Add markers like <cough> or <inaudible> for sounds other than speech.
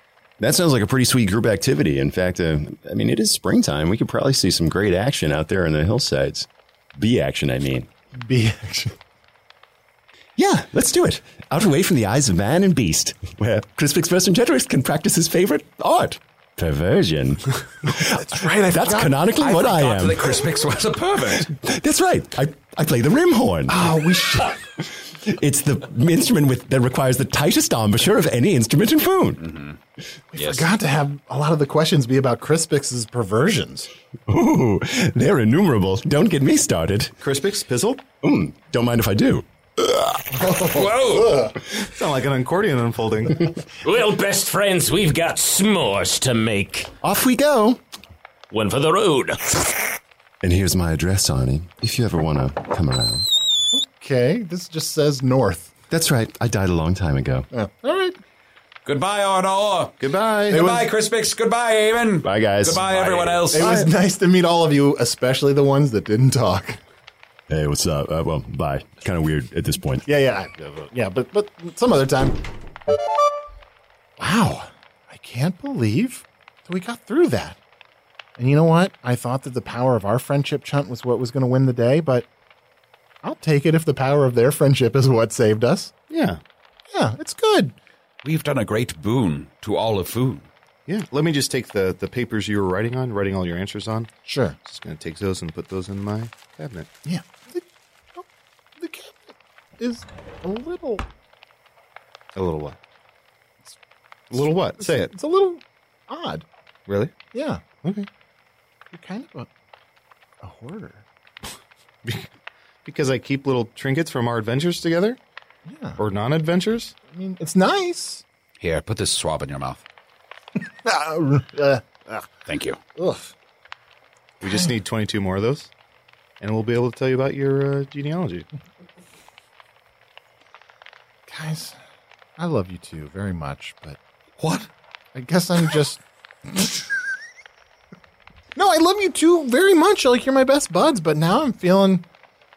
That sounds like a pretty sweet group activity. In fact, uh, I mean, it is springtime. We could probably see some great action out there in the hillsides. Bee action, I mean. Bee action. Yeah, let's do it. Out away from the eyes of man and beast, where Crispix Western Jetrix can practice his favorite art. Perversion. <laughs> That's right. I That's forgot- canonically I what I forgot am. that Crispix was a pervert. That's right. I, I play the rim horn. Oh, we should. <laughs> it's the instrument with, that requires the tightest embouchure of any instrument in tune. Mm-hmm. We forgot to have a lot of the questions be about Crispix's perversions. Ooh, they're innumerable. Don't get me started. Crispix, Pizzle? Hmm, Mm, don't mind if <laughs> I do. Oh. Whoa! <laughs> Sound like an accordion unfolding. Well, best friends, we've got s'mores to make. Off we go. One for the road. And here's my address, Arnie, if you ever want to come around. Okay, this just says north. That's right. I died a long time ago. Oh, all right. <laughs> Goodbye, Arnor. Goodbye. Goodbye, Crispix. Goodbye, Eamon. Bye, guys. Goodbye, everyone else. It was nice to meet all of you, especially the ones that didn't talk. Hey, what's up? Uh, well, bye. Kind of weird at this point. Yeah, yeah, I- yeah. But but some other time. Wow, I can't believe that we got through that. And you know what? I thought that the power of our friendship chunt was what was going to win the day, but I'll take it if the power of their friendship is what saved us. yeah. Yeah, it's good. <laughs> We've done a great boon to all of food. Yeah. Let me just take the, the papers you were writing on, writing all your answers on. Sure. Just going to take those and put those in my cabinet. Yeah. The, oh, the cabinet is a little. A little what? A little what? Say it. It's a little odd. Really? Yeah, Okay. you're kind of a, a hoarder. Because I keep little trinkets from our adventures together? Yeah. Or non adventures? I mean, it's nice. Here, put this swab in your mouth. Ah, <laughs> uh, Thank you. ugh. We just need 22 more of those. And we'll be able to tell you about your uh, genealogy. Guys, I love you too very much, but What? I guess I'm just. <laughs> no, I love you too very much. Like you're my best buds, but now I'm feeling,